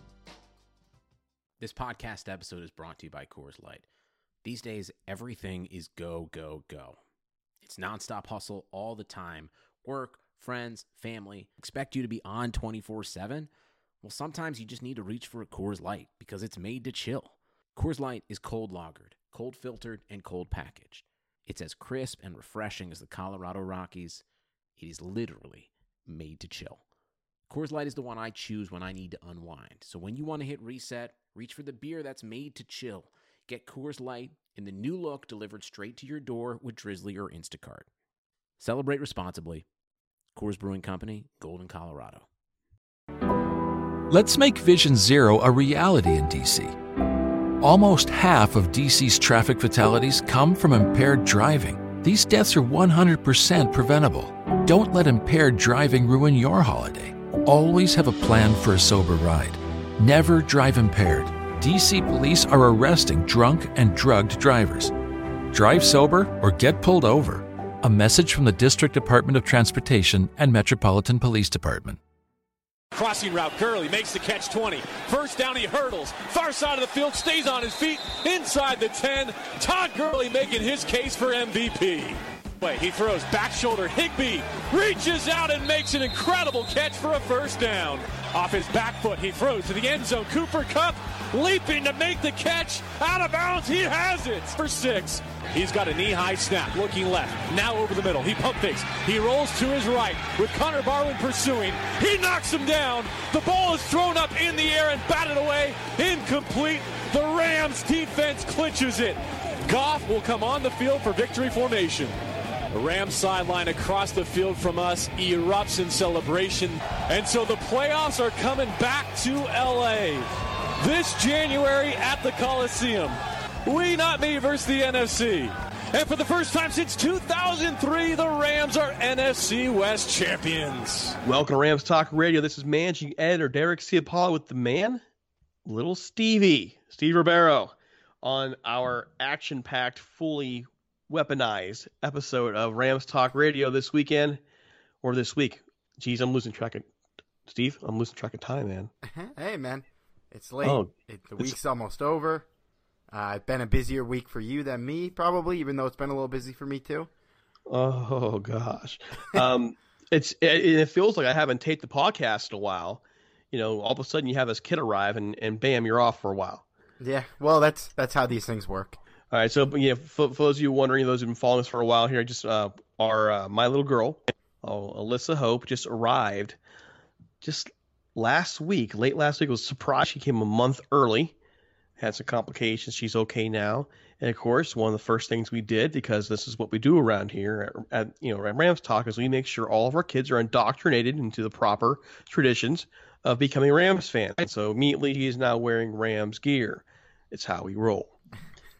This podcast episode is brought to you by Coors Light. These days, everything is go, go, go. It's nonstop hustle all the time. Work, friends, family expect you to be on 24 7. Well, sometimes you just need to reach for a Coors Light because it's made to chill. Coors Light is cold lagered, cold filtered, and cold packaged. It's as crisp and refreshing as the Colorado Rockies. It is literally made to chill. Coors Light is the one I choose when I need to unwind. So when you want to hit reset, reach for the beer that's made to chill. Get Coors Light in the new look delivered straight to your door with Drizzly or Instacart. Celebrate responsibly. Coors Brewing Company, Golden, Colorado. Let's make Vision Zero a reality in DC. Almost half of DC's traffic fatalities come from impaired driving. These deaths are 100% preventable. Don't let impaired driving ruin your holiday. Always have a plan for a sober ride. Never drive impaired. DC police are arresting drunk and drugged drivers. Drive sober or get pulled over. A message from the District Department of Transportation and Metropolitan Police Department. Crossing route, Gurley makes the catch 20. First down, he hurdles. Far side of the field, stays on his feet, inside the 10. Todd Gurley making his case for MVP. Wait, He throws back shoulder. Higbee reaches out and makes an incredible catch for a first down. Off his back foot, he throws to the end zone. Cooper Kupp leaping to make the catch. Out of bounds, he has it for six. He's got a knee-high snap, looking left. Now over the middle. He pump fakes. He rolls to his right with Connor Barwin pursuing. He knocks him down. The ball is thrown up in the air and batted away. Incomplete. The Rams defense clinches it. Goff will come on the field for victory formation. The Rams sideline across the field from us erupts in celebration. And so the playoffs are coming back to LA this January at the Coliseum. We not me versus the NFC. And for the first time since 2003, the Rams are NFC West champions. Welcome to Rams Talk Radio. This is managing editor Derek Ciapala with the man, little Stevie, Steve Rebeiro, on our action packed, fully weaponized episode of Rams Talk Radio this weekend or this week. Geez, I'm losing track of Steve. I'm losing track of time, man. hey, man, it's late. Oh, it, the week's almost over. Uh, it's been a busier week for you than me, probably, even though it's been a little busy for me too. Oh gosh, um, it's it, it, feels like I haven't taped the podcast in a while. You know, all of a sudden you have this kid arrive and, and bam, you're off for a while. Yeah, well, that's that's how these things work. All right, so yeah, for, for those of you wondering, those who've been following us for a while here, just uh, our uh, my little girl, oh, Alyssa Hope, just arrived just last week, late last week. was surprised she came a month early. Had some complications. She's okay now. And of course, one of the first things we did, because this is what we do around here at, at you know at Rams Talk, is we make sure all of our kids are indoctrinated into the proper traditions of becoming Rams fans. And so immediately he is now wearing Rams gear. It's how we roll.